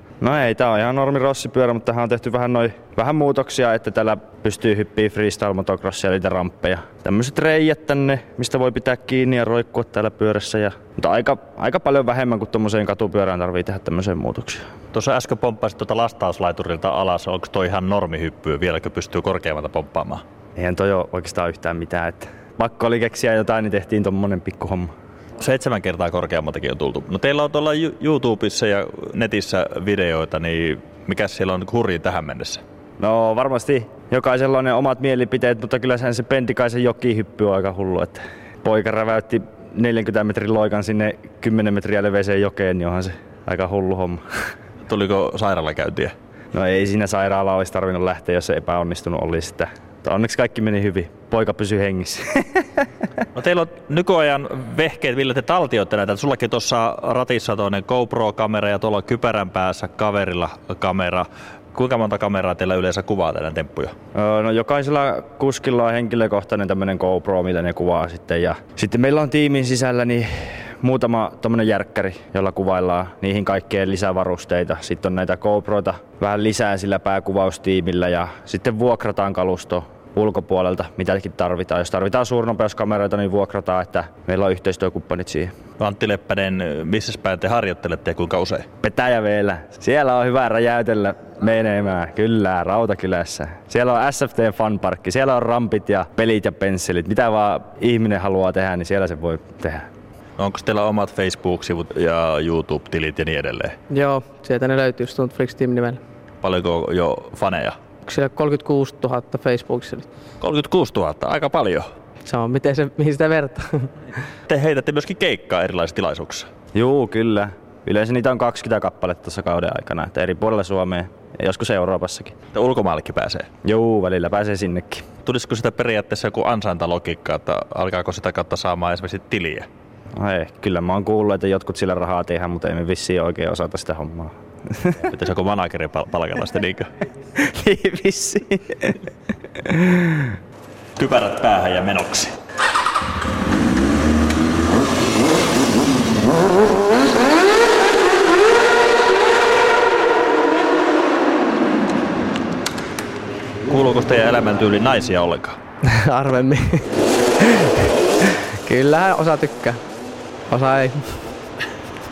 No ei, tää on ihan normi rossipyörä, mutta tähän on tehty vähän, noi, vähän muutoksia, että tällä pystyy hyppiä freestyle motocrossia, niitä ramppeja. Tämmöiset reijät tänne, mistä voi pitää kiinni ja roikkua täällä pyörässä. Ja, mutta aika, aika paljon vähemmän kuin tuommoiseen katupyörään tarvii tehdä tämmöiseen muutoksia. Tuossa äsken pomppasit tuota lastauslaiturilta alas, onko toi ihan normihyppyä, vieläkö pystyy korkeammalta pomppaamaan? Eihän toi ole oikeastaan yhtään mitään, että pakko oli keksiä jotain, niin tehtiin tommonen pikkuhomma seitsemän kertaa korkeammaltakin on tultu. No teillä on tuolla YouTubessa ja netissä videoita, niin mikä siellä on hurji tähän mennessä? No varmasti jokaisella on ne omat mielipiteet, mutta kyllä se Pentikaisen jokihyppy on aika hullu. Että poika räväytti 40 metrin loikan sinne 10 metriä leveeseen jokeen, niin onhan se aika hullu homma. Tuliko sairaalakäyntiä? No ei siinä sairaalaa olisi tarvinnut lähteä, jos se epäonnistunut olisi. Sitä. Mutta onneksi kaikki meni hyvin. Poika pysyi hengissä. No teillä on nykyajan vehkeet, millä te taltioitte näitä. Sullakin tuossa ratissa toinen GoPro-kamera ja tuolla kypärän päässä kaverilla kamera. Kuinka monta kameraa teillä yleensä kuvaa teidän temppuja? Öö, no jokaisella kuskilla on henkilökohtainen tämmöinen GoPro, mitä ne kuvaa sitten. Ja sitten meillä on tiimin sisällä niin muutama tämmönen järkkäri, jolla kuvaillaan niihin kaikkeen lisävarusteita. Sitten on näitä GoProita vähän lisää sillä pääkuvaustiimillä ja sitten vuokrataan kalusto ulkopuolelta, mitäkin tarvitaan. Jos tarvitaan suurnopeuskameroita, niin vuokrataan, että meillä on yhteistyökumppanit siihen. No Antti Leppänen, missä päin te harjoittelette ja kuinka usein? Petäjäveellä. Siellä on hyvä räjäytellä menemään. Kyllä, Rautakylässä. Siellä on SFT Funparkki, siellä on rampit ja pelit ja pensselit. Mitä vaan ihminen haluaa tehdä, niin siellä se voi tehdä. No Onko teillä omat Facebook-sivut ja YouTube-tilit ja niin edelleen? Joo, sieltä ne löytyy Stuntflix Team nimellä. Paljonko jo faneja? Siellä 36 000 Facebookissa. 36 000, aika paljon. Se on, miten se, mihin sitä vertaa. Te heitätte myöskin keikkaa erilaisissa tilaisuuksissa. Joo, kyllä. Yleensä niitä on 20 kappaletta tuossa kauden aikana, että eri puolilla Suomea ja joskus Euroopassakin. Ja ulkomaallekin pääsee? Joo, välillä pääsee sinnekin. Tulisiko sitä periaatteessa joku ansaintalogiikka, että alkaako sitä kautta saamaan esimerkiksi tiliä? No Ei, kyllä mä oon kuullut, että jotkut sillä rahaa tehdään, mutta emme vissiin oikein osata sitä hommaa. Pitäisikö manageri pal- palkata sitten niinkö? niin vissiin. Kypärät päähän ja menoksi. Kuuluuko teidän elämäntyyli naisia ollenkaan? Arvemmin. Kyllähän osa tykkää. Osa ei.